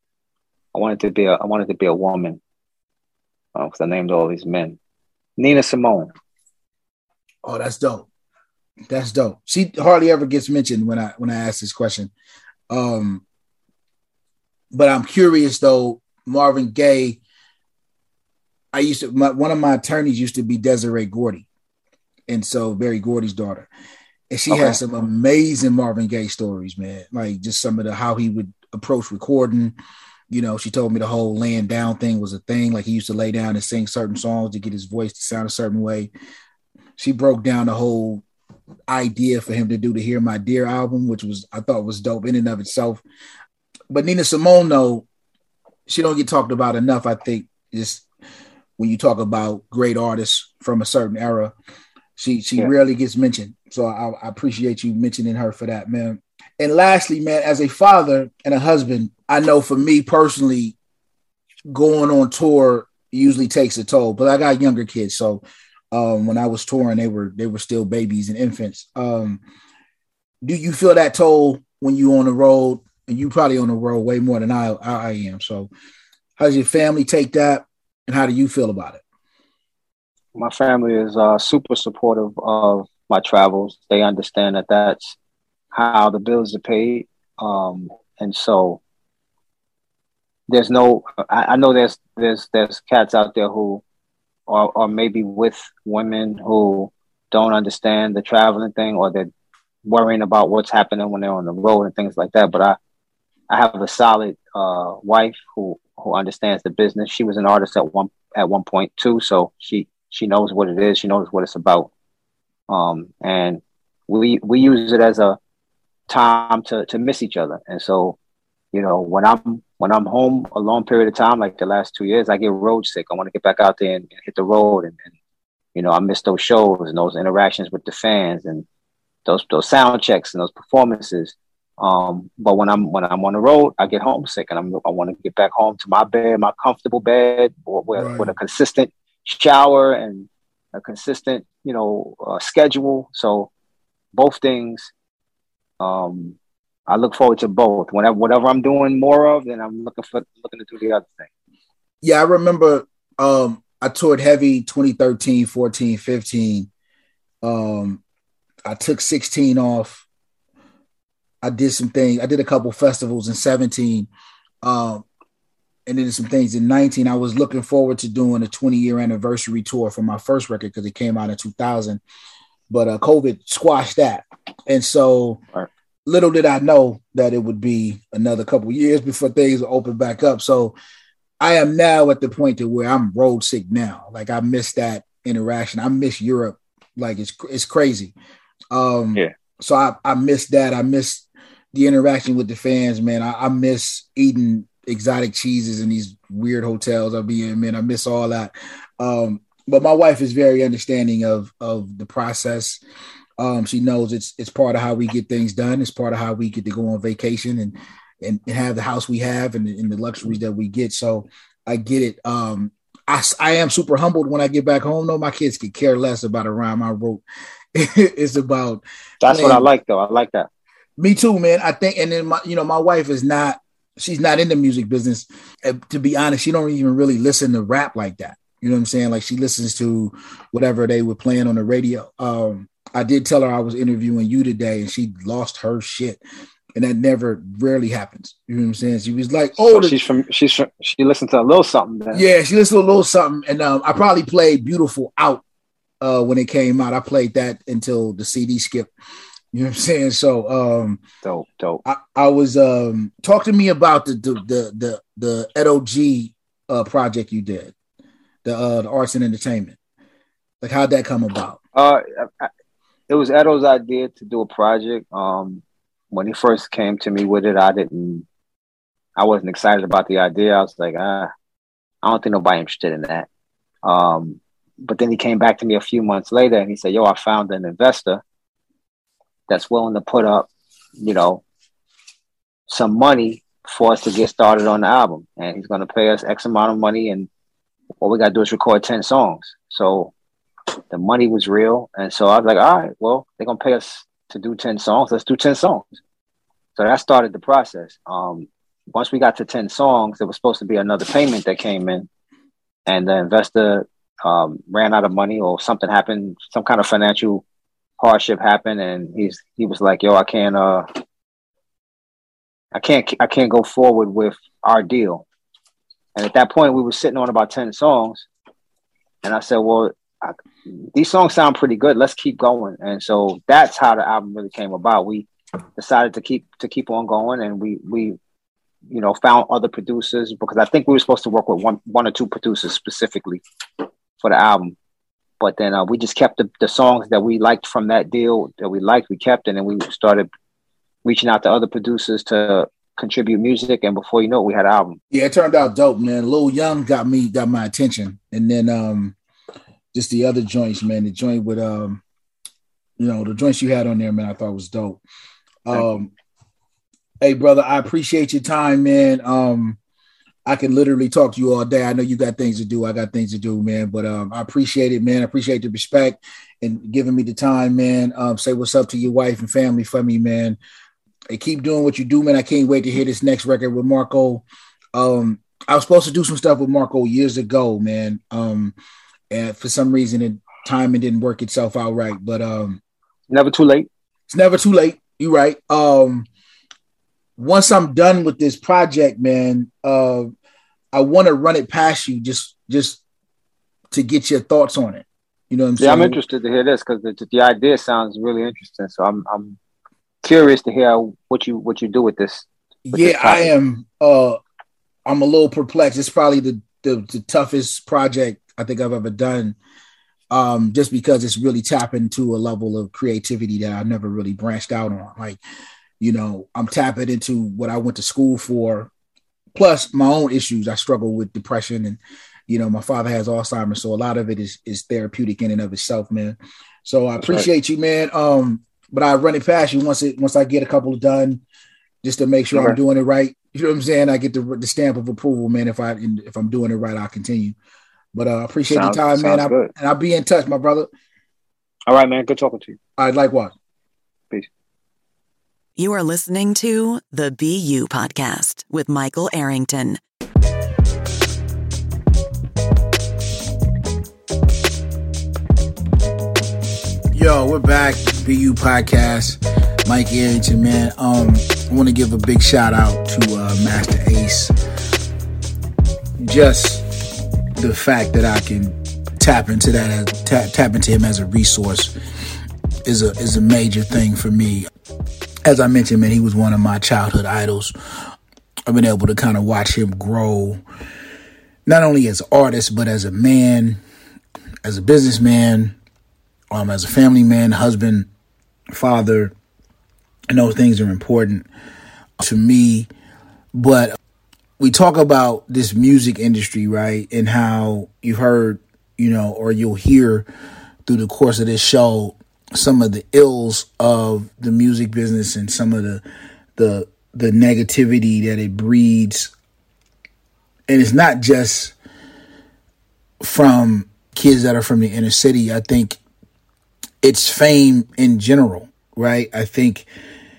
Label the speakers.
Speaker 1: I wanted to be a I wanted to be a woman, because uh, I named all these men. Nina Simone.
Speaker 2: Oh, that's dope. That's dope. She hardly ever gets mentioned when I when I ask this question. Um, but I'm curious though, Marvin Gaye. I used to my, one of my attorneys used to be Desiree Gordy, and so Berry Gordy's daughter, and she okay. has some amazing Marvin Gaye stories, man. Like just some of the how he would approach recording. You know, she told me the whole laying down thing was a thing. Like he used to lay down and sing certain songs to get his voice to sound a certain way. She broke down the whole idea for him to do the Here, My Dear album, which was I thought was dope in and of itself. But Nina Simone, though, she don't get talked about enough. I think just when you talk about great artists from a certain era, she she yeah. rarely gets mentioned. So I, I appreciate you mentioning her for that, man. And lastly, man, as a father and a husband, I know for me personally, going on tour usually takes a toll. But I got younger kids, so um, when I was touring, they were they were still babies and infants. Um, do you feel that toll when you on the road? And you probably on the road way more than I I am. So, how does your family take that, and how do you feel about it?
Speaker 1: My family is uh, super supportive of my travels. They understand that that's how the bills are paid, um, and so there's no. I, I know there's there's there's cats out there who or, or maybe with women who don't understand the traveling thing or they're worrying about what's happening when they're on the road and things like that. But I, I have a solid uh, wife who who understands the business. She was an artist at one at one point too, so she she knows what it is. She knows what it's about, um, and we we use it as a time to to miss each other. And so, you know, when I'm when I'm home a long period of time, like the last two years, I get road sick. I want to get back out there and, and hit the road, and, and, you know, I miss those shows and those interactions with the fans and those those sound checks and those performances. Um, but when I'm when I'm on the road, I get homesick, and I'm, I want to get back home to my bed, my comfortable bed, with, right. with a consistent shower and a consistent, you know, uh, schedule. So both things um, I look forward to both. Whenever whatever I'm doing more of, then I'm looking for looking to do the other thing.
Speaker 2: Yeah, I remember um I toured heavy 2013, 14, 15. Um I took 16 off. I did some things. I did a couple festivals in 17. Um and then some things in 19. I was looking forward to doing a 20 year anniversary tour for my first record because it came out in 2000. But uh, COVID squashed that. And so right little did I know that it would be another couple years before things will open back up. So I am now at the point to where I'm road sick now. Like I miss that interaction. I miss Europe. Like it's it's crazy. Um yeah. so I, I miss that. I miss the interaction with the fans, man. I, I miss eating exotic cheeses in these weird hotels I'll be in, man. I miss all that. Um, but my wife is very understanding of of the process Um, she knows it's it's part of how we get things done. It's part of how we get to go on vacation and and, and have the house we have and, and the luxuries that we get. So I get it. Um, I, I am super humbled when I get back home. No, my kids could care less about a rhyme I wrote. it's about
Speaker 1: that's what I like though. I like that.
Speaker 2: Me too, man. I think, and then my, you know, my wife is not. She's not in the music business. to be honest, she don't even really listen to rap like that. You know what I'm saying? Like she listens to whatever they were playing on the radio. Um, I did tell her I was interviewing you today, and she lost her shit and that never rarely happens. You know what I'm saying? She was like, "Oh,
Speaker 1: so she's from she's from, she listened to a little something." Then.
Speaker 2: Yeah, she listened to a little something, and um, I probably played "Beautiful" out uh, when it came out. I played that until the CD skipped. You know what I'm saying? So, um,
Speaker 1: dope, dope.
Speaker 2: I, I was um, talk to me about the the the the, the Edo G uh, project you did, the uh, the arts and entertainment. Like, how'd that come about?
Speaker 1: Uh, I, it was Edo's idea to do a project. Um, when he first came to me with it, I didn't, I wasn't excited about the idea. I was like, ah, I don't think nobody interested in that. Um, but then he came back to me a few months later and he said, yo, I found an investor that's willing to put up, you know, some money for us to get started on the album. And he's going to pay us X amount of money. And what we got to do is record 10 songs. So the money was real. And so I was like, all right, well, they're to pay us to do 10 songs. Let's do 10 songs. So that started the process. Um, once we got to 10 songs, there was supposed to be another payment that came in. And the investor um, ran out of money or something happened, some kind of financial hardship happened. And he's, he was like, yo, I can't, uh, I can't, I can't go forward with our deal. And at that point, we were sitting on about 10 songs. And I said, well, I, these songs sound pretty good. Let's keep going. And so that's how the album really came about. We decided to keep to keep on going, and we we you know found other producers because I think we were supposed to work with one one or two producers specifically for the album. But then uh, we just kept the, the songs that we liked from that deal that we liked. We kept, and then we started reaching out to other producers to contribute music, and before you know it, we had an album.
Speaker 2: Yeah, it turned out dope, man. Lil Young got me got my attention, and then um just the other joints, man. The joint with um, you know, the joints you had on there, man, I thought was dope. Um, hey brother, I appreciate your time, man. Um, I can literally talk to you all day. I know you got things to do. I got things to do, man. But um, I appreciate it, man. I appreciate the respect and giving me the time, man. Um, say what's up to your wife and family for me, man. And keep doing what you do, man. I can't wait to hear this next record with Marco. Um, I was supposed to do some stuff with Marco years ago, man. Um, and for some reason it timing didn't work itself out right. But um,
Speaker 1: never too late.
Speaker 2: It's never too late. You're right. Um, once I'm done with this project, man, uh, I want to run it past you just just to get your thoughts on it. You know what I'm
Speaker 1: yeah,
Speaker 2: saying?
Speaker 1: I'm interested to hear this because the, the idea sounds really interesting. So I'm I'm curious to hear what you what you do with this.
Speaker 2: With yeah, this I am. Uh, I'm a little perplexed. It's probably the, the the toughest project I think I've ever done. Um, just because it's really tapping into a level of creativity that I've never really branched out on. Like, you know, I'm tapping into what I went to school for, plus my own issues. I struggle with depression and you know, my father has Alzheimer's, so a lot of it is is therapeutic in and of itself, man. So I appreciate right. you, man. Um, but I run it past you once it once I get a couple done, just to make sure I'm doing it right. You know what I'm saying? I get the the stamp of approval, man. If I if I'm doing it right, I'll continue. But uh, appreciate sounds, your time, man. I, and I'll be in touch, my brother.
Speaker 1: All right, man. Good talking to you.
Speaker 2: All right, likewise.
Speaker 1: Peace.
Speaker 3: You are listening to the BU podcast with Michael Arrington.
Speaker 2: Yo, we're back. BU podcast. Mike Arrington, man. Um, I want to give a big shout out to uh, Masta Ace. Just the fact that I can tap into that tap, tap into him as a resource is a is a major thing for me. As I mentioned, man, he was one of my childhood idols. I've been able to kind of watch him grow, not only as an artist but as a man, as a businessman, um, as a family man, husband, father. And those things are important to me. But we talk about this music industry, right? And how you've heard, you know, or you'll hear through the course of this show some of the ills of the music business and some of the the the negativity that it breeds. And it's not just from kids that are from the inner city. I think it's fame in general right? I think